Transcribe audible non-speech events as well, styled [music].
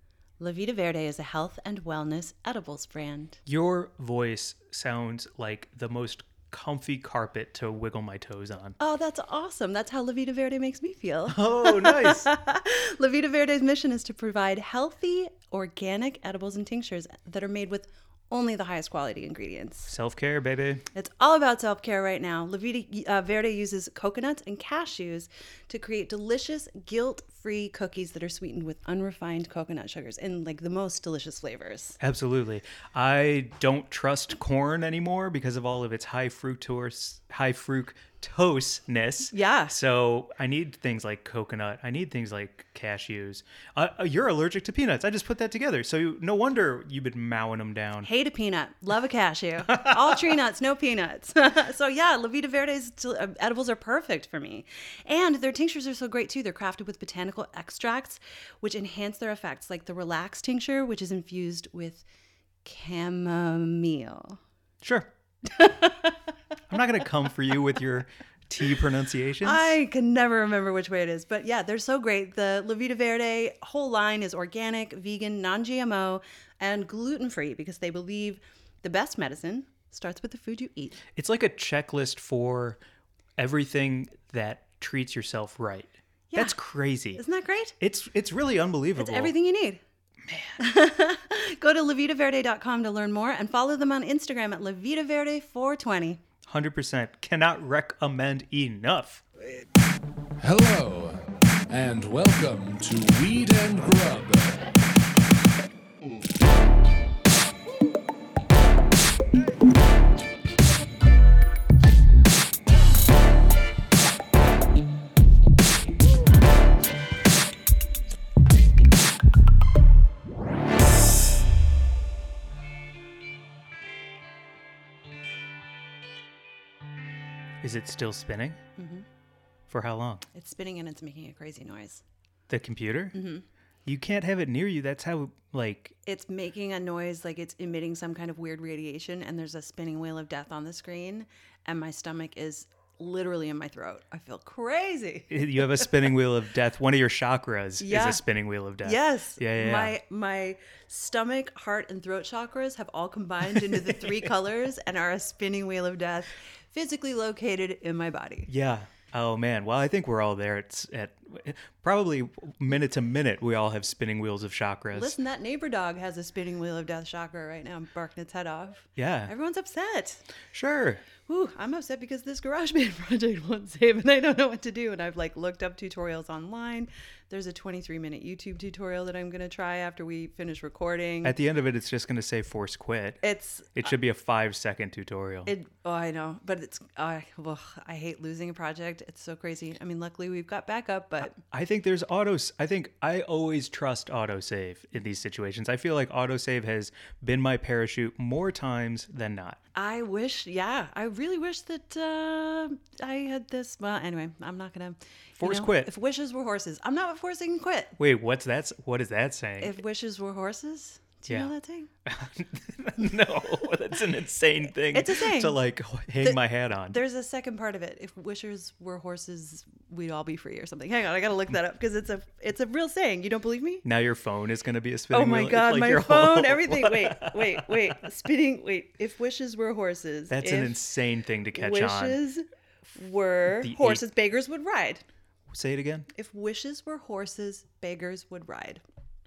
La Vida Verde is a health and wellness edibles brand. Your voice sounds like the most comfy carpet to wiggle my toes on. Oh, that's awesome. That's how La Vida Verde makes me feel. Oh, [laughs] nice. La Vida Verde's mission is to provide healthy, organic edibles and tinctures that are made with only the highest quality ingredients. Self care, baby. It's all about self care right now. La Vida uh, Verde uses coconuts and cashews to create delicious, guilt free cookies that are sweetened with unrefined coconut sugars in like the most delicious flavors. Absolutely. I don't trust corn anymore because of all of its high fructose high fructoseness. Yeah. So I need things like coconut. I need things like cashews. Uh, uh, you're allergic to peanuts. I just put that together. So no wonder you've been mowing them down. Hate a peanut, love a cashew. All tree nuts, no peanuts. [laughs] so yeah, La Vida Verde's t- uh, edibles are perfect for me, and their tinctures are so great too. They're crafted with botanical extracts, which enhance their effects, like the Relax tincture, which is infused with chamomile. Sure. I'm not gonna come for you with your T pronunciations. I can never remember which way it is, but yeah, they're so great. The La Vida Verde whole line is organic, vegan, non GMO, and gluten free because they believe the best medicine starts with the food you eat. It's like a checklist for everything that treats yourself right. That's crazy. Isn't that great? It's it's really unbelievable. It's everything you need. Man. [laughs] Go to levitaverde.com to learn more and follow them on Instagram at levitaverde420. 100% cannot recommend enough. Hello, and welcome to Weed and Grub. Is it still spinning? Mm-hmm. For how long? It's spinning and it's making a crazy noise. The computer? Mm-hmm. You can't have it near you. That's how like [laughs] It's making a noise like it's emitting some kind of weird radiation, and there's a spinning wheel of death on the screen, and my stomach is literally in my throat. I feel crazy. you have a spinning wheel of death. One of your chakras is Yeah. a spinning wheel of death. Yes. Yeah, yeah. yeah. My my stomach, heart, and throat chakras have all combined into the [laughs] three colors and are a spinning wheel of death, physically located in my body. Yeah. Oh man. Well, I think we're all there. It's at probably minute to minute. We all have spinning wheels of chakras. Listen, that neighbor dog has a spinning wheel of death chakra right now, barking its head off. Yeah. Everyone's upset. sure. Ooh, I'm upset because this GarageBand [laughs] project won't save and I don't know what to do. And I've like looked up tutorials online. There's a 23 minute YouTube tutorial that I'm going to try after we finish recording. At the end of it, it's just going to say force quit. it's, It should be a five second tutorial. it, oh, I know, but it's, I ugh, I hate losing a project. It's so crazy. I mean, luckily we've got backup, but I think there's auto. I think I always trust autosave in these situations. I feel like autosave has been my parachute more times than not. I wish, yeah, I really wish that uh, I had this. Well, anyway, I'm not going to Force quit. If wishes were horses, I'm not forcing quit. Wait, what's that? s- What is that saying? If wishes were horses, do you know Yeah. that thing? [laughs] no, that's an insane thing. It's a thing. to like hang my hat on. There's a second part of it. If wishers were horses, we'd all be free or something. Hang on, I gotta look that up because it's a it's a real saying. You don't believe me? Now your phone is going to be a spinning Oh my wheel. It's god, like my your phone, whole- everything. [laughs] Wait, wait, wait. Spinning. Wait. If wishes were horses, That's if an insane thing to catch on. wishes were The eight- horses, beggars would ride. Say it again. If wishes were horses, beggars would ride.